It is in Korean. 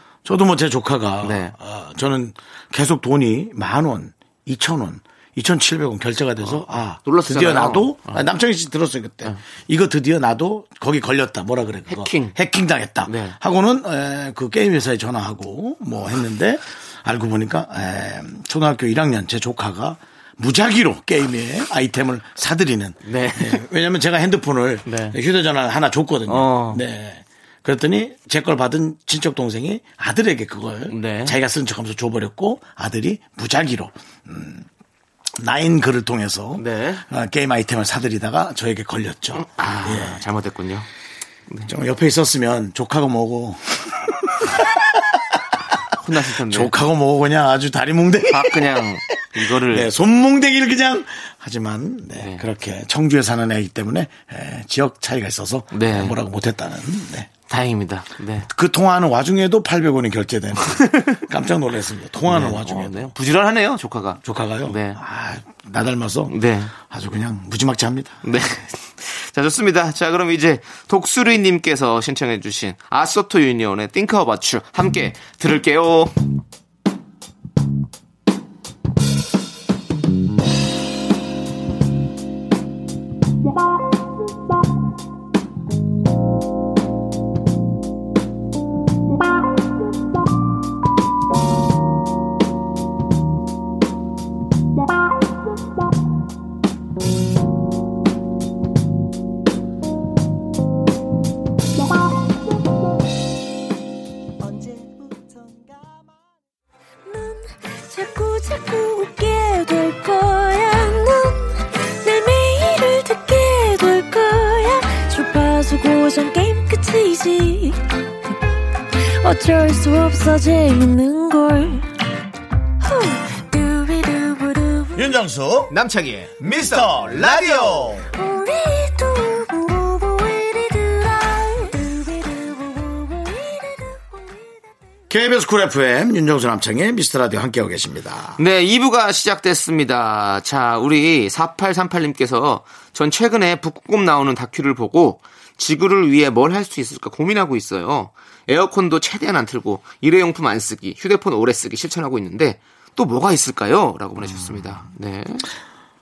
저도 뭐 제 조카가 네. 아, 저는 계속 돈이 만 원, 이천 원, 이천칠백 원 결제가 돼서 아 어, 놀랐었잖아요. 네. 드디어 나도 아, 남창희 씨 들었어요 그때 이거 드디어 나도 거기 걸렸다 뭐라 그래 그거 해킹. 해킹 당했다 네. 하고는 에, 그 게임 회사에 전화하고 뭐 했는데 알고 보니까 에, 초등학교 1학년 제 조카가 무작위로 게임에 아이템을 사들이는 네. 예, 왜냐면 제가 핸드폰을 네. 휴대전화 하나 줬거든요. 어. 네. 그랬더니 제 걸 받은 친척 동생이 아들에게 그걸 네. 자기가 쓴 척하면서 줘버렸고 아들이 무작위로 음, 나인 글을 통해서 네. 어, 게임 아이템을 사들이다가 저에게 걸렸죠. 아, 잘못됐군요. 예. 좀 옆에 있었으면 조카가 뭐고 혼났을 텐데. 조카고 뭐고 그냥 아주 다리 뭉댕이. 네. 아 그냥 이거를 네, 손뭉댕이를 그냥. 하지만 네, 그렇게 청주에 사는 애이기 때문에 에, 지역 차이가 있어서 네. 뭐라고 못했다는. 네. 다행입니다. 네. 그 통화하는 와중에도 800원이 결제된. 깜짝 놀랐습니다. 통화하는 그 와중에. 도 어, 네. 부지런하네요, 조카가. 조카가요. 네. 아, 나 닮아서 네. 아주 그냥 무지막지합니다. 네. 자, 좋습니다. 자, 그럼 이제 독수리님께서 신청해주신 아소토 유니온의 Think About You 함께 들을게요. 언제부턴가 자꾸 자꾸 웃게 될 거야. 넌내 매일을 듣게 될 거야. 주파수 고정 게임 끝이지. 어쩔 수 없어 재밌는 걸. 후. 두비두부두. 윤정수 남창희의 미스터 라디오. 우리 두부부부 이리들아. 두비두부부부 이리두부리두부. KBS 쿨 FM 윤정수 남창의 미스터 라디오 함께하고 계십니다. 네, 2부가 시작됐습니다. 자, 우리 4838님께서 전 최근에 북극곰 나오는 다큐를 보고 지구를 위해 뭘 할 수 있을까 고민하고 있어요. 에어컨도 최대한 안 틀고 일회용품 안 쓰기, 휴대폰 오래 쓰기 실천하고 있는데 또 뭐가 있을까요? 라고 보내주셨습니다. 네.